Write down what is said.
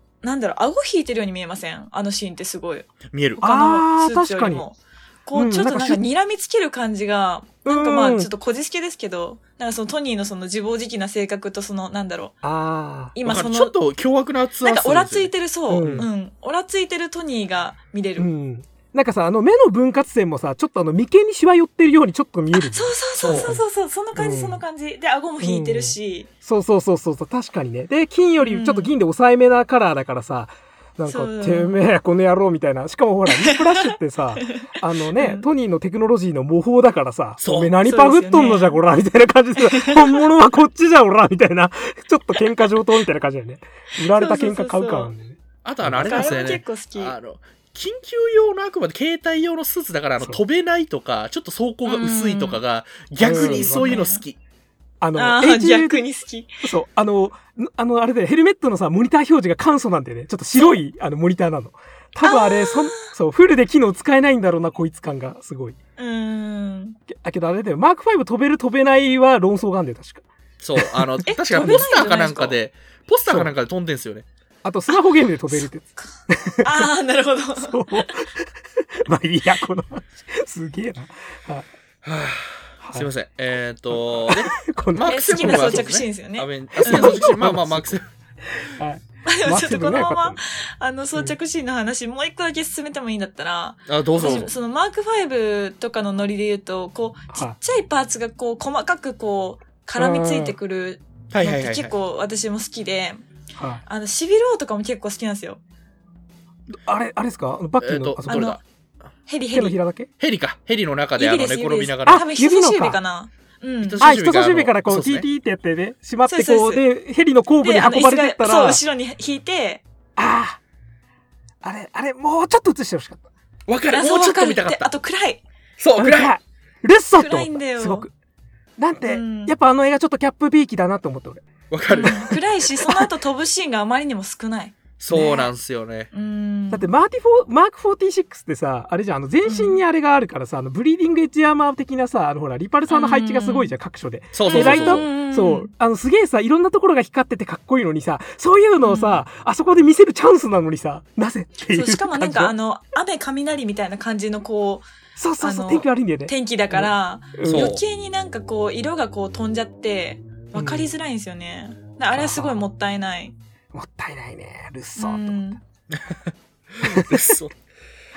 う、なんだろう、顎引いてるように見えませんあのシーンってすごい。あれ見える。他のスーツよりあーも。こうう、んちょっとななんんかかし睨みつける感じが、なんかまあうんちょっとこじつけですけど、なんかそのトニーのその自暴自棄な性格とその、なんだろう、ああ。今わかそるのちょっ、と凶悪なツアなんーかオラついててるそう、ううんん、オラついてるトニーが見れる。うん。なんかさ、あの目の分割線もさ、ちょっとあの眉間にしわ寄ってるようにちょっと見える。そうそうそうそうそうそう、その感じ、うんその感じ。で、顎も引いてるし、そうそうそうそうそう、確かにね。で、金よりちょっと銀で抑えめなカラーだからさ、なんかそ、うてめえ、この野郎みたいな。しかもほら、リップラッシュってさ、あのね、うんトニーのテクノロジーの模倣だからさ、そうおめえ何パグっとんのじゃ、こら、みたいな感じでさ、 本物はこっちじゃ、おら、みたいな。ちょっと喧嘩上等みたいな感じだよね。売られた喧嘩買うからね。あとあの、あれあなんですれよもね結。構好き。あの緊急用のあくまで携帯用のスーツだからあのそう飛べないとかちょっと走行が薄いとかが逆にそういうの好き、あの、ああ、 HL 逆に好き。そう、あの、んあの、あれで、ヘルメットのさ、モニター表示が簡素なんでね、ちょっと白い、あの、モニターなの。多分あれ、あーそん、そう、フルで機能使えないんだろうな、こいつ感がすごい。うーん。けだけどあれだよ、マーク5飛べる飛べないは論争があんだよ、確か。そう、あの、確 えかポ飛べないんじゃないですスかターかなんかで、ポスターかなんかで飛んでんすよね。あと、スマホゲームで飛べるってやつ。 ああ、なるほど。そう。 まあいいや、この話。すげえな。はあ、すいませせん。えっ、ー、と、でん。こ の、マえークセ好ブきンなは装そう着でシすーンね。ですよねア。ベンあ好きな装着シーンまあまあ、マークセブン。はい。で もちょっとこマークセブンのまが良かったまね、あの、装着シーンの話、もう一個だけ進めてもいいんだったら、あ、どうぞどう私ぞ。そのマーク5とかのノリで言うと、こう、ちはっちゃいパーツがこう、細かくこう、絡みついてくるはのいはいはっいはてい。結構私も好きで、い。はい。あの、シビローとかも結構好きなんですよ。あれ、あれですかバッキえーっ、の、とあ、そこどれだヘリヘ手のリ。ひらだけヘリか。ヘリの中であ指のです寝転びながあら。多分人差し指かな。うん。人あ、差し指人が差し指からこあう、のそうで TT すねってやってね、しまってそこうう、でで、ヘリの後部にで、あの、運ばれてったそう、ら、あ後ろに引いて、あー、あれ、あれ、もうちょっと映してほしかった。わかる。謎もうちょっと見たかっであた。と暗い。そう、ぐらい。い。レッソって暗思いんっだよた。すごく。なんてうん、やっぱあの映画ちょっとキャップビーキだなと思って俺。わかる。うん暗いし、その後飛ぶシーンがあまりにも少ない。そうなんすよね。うん。だってマーティフォー、マーク46ってさ、あれじゃん、あの全身にあれがあるからさ、あのブリーディングエッジアーマー的なさ、あのほら、リパルさんの配置がすごいじゃん、各所で。そうそでうそラうそうイトアうんうんッうんプ、そう、あのすげえさ、いろんなところが光っててかっこいいのにさ、そういうのをさ、あそこで見せるチャンスなのにさ、なぜっていそううしかもなんかあ感の雨雷みたいな感じのこじそうそうそう、あの天気悪いんだようね。天気だからうんそう余計になんかこう色がこう飛んじゃって分かりづらいんですよね、だからあれはすごいもったいないもったいないね、ルッうソーと思っんそうて。